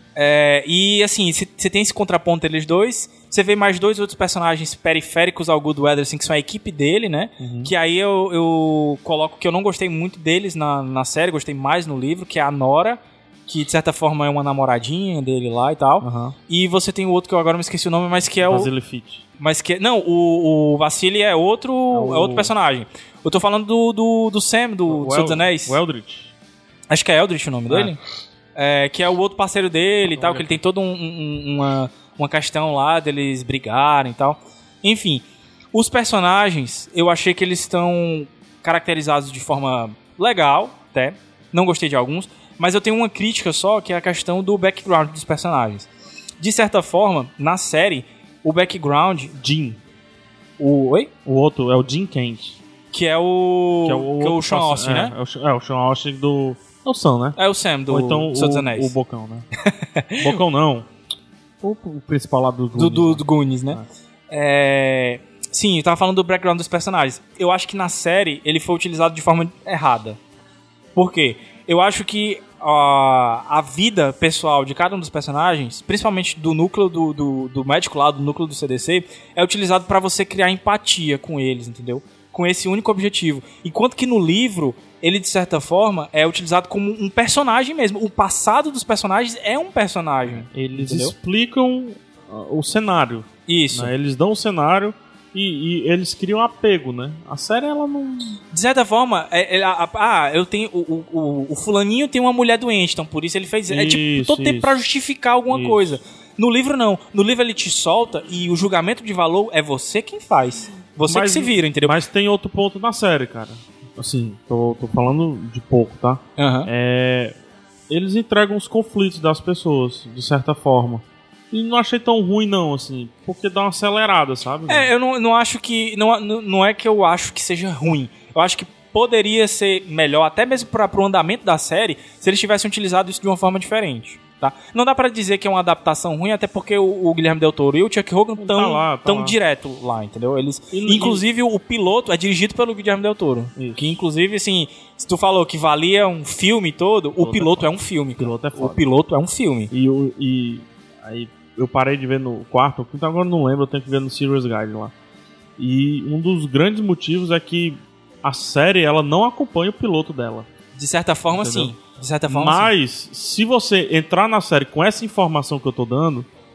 É, e assim, você tem esse contraponto eles dois. Você vê mais dois outros personagens periféricos ao Goodweather, assim, que são a equipe dele, né? Uhum. Que aí eu, eu coloco que eu não gostei muito deles na, na série, gostei mais no livro, que é a Nora, que de certa forma é uma namoradinha dele lá e tal. Aham. E você tem o outro que eu agora me esqueci o nome, mas que é o. Vasily Fitch. Mas que. é, Não, o, o Vasily é outro. É, o- outro personagem. Eu tô falando do, do, do Sam, do, do Senhor dos El- Anéis. O Eldritch. Acho que é Eldritch o nome dele. É, que é o outro parceiro dele e tal, Olha que ele tem toda um- um- uma, uma questão lá deles brigarem e tal. Enfim, os personagens, eu achei que eles estão caracterizados de forma legal, até. não gostei de alguns, mas eu tenho uma crítica só, que é a questão do background dos personagens. De certa forma, na série, o background, Jim. o oi, O outro é o Jim Kent. que é o que é o, outro Sean parceiro- Austin, é, né? É o, Sean- é o Sean Austin do... É o Sam, né? É o Sam do Ou então Senhor dos o, Anéis. o Bocão, né? Bocão não. O, o principal lá do... do, do, do Goonies, né? É, Sim, eu tava falando do background dos personagens. Eu acho que na série ele foi utilizado de forma errada. Por quê? Eu acho que a, a vida pessoal de cada um dos personagens, principalmente do núcleo do, do, do médico lá, do núcleo do CDC, é utilizado pra você criar empatia com eles, entendeu? Com esse único objetivo. Enquanto que no livro, ele de certa forma é utilizado como um personagem mesmo. O passado dos personagens é um personagem. né? Eles Entendeu? explicam ah, o cenário. Isso. né? Eles dão o cenário e, e eles criam apego, né? A série, ela não... De certa forma, é- é- a- a- ah, eu tenho. O, o- o- o fulaninho tem uma mulher doente, então por isso ele fez. é tipo, Isso, todo tempo isso. pra justificar alguma Isso. coisa. No livro, não. No livro ele te solta e o julgamento de valor é você quem faz. Você Mas- que se vira, entendeu? Mas tem outro ponto na série, cara. Assim, tô, tô falando de pouco, tá? Aham. É, eles entregam os conflitos das pessoas, de certa forma. E não achei tão ruim, não, assim, porque dá uma acelerada, sabe? É, eu não, não acho que. Não, não é que eu acho que seja ruim. Eu acho que poderia ser melhor, até mesmo para pro andamento da série, se eles tivessem utilizado isso de uma forma diferente. Tá? Não dá pra dizer que é uma adaptação ruim, até porque o, o Guilherme Del Toro e o Chuck Hogan estão lá, tá tão lá. direto lá, entendeu? Eles, E- inclusive, o piloto é dirigido pelo Guilherme Del Toro. Isso. Que, inclusive, assim, se tu falou que valia um filme todo, o piloto é um filme. cara. piloto é O foda. piloto é um filme. E, o- e aí eu parei de ver no quarto, ou quinto, agora eu não lembro, eu tenho que ver no Serious Guide lá. E um dos grandes motivos é que a série ela não acompanha o piloto dela. De certa forma, Entendeu? sim. De certa forma, sim. Mas se você entrar na série com essa informação que eu tô dando,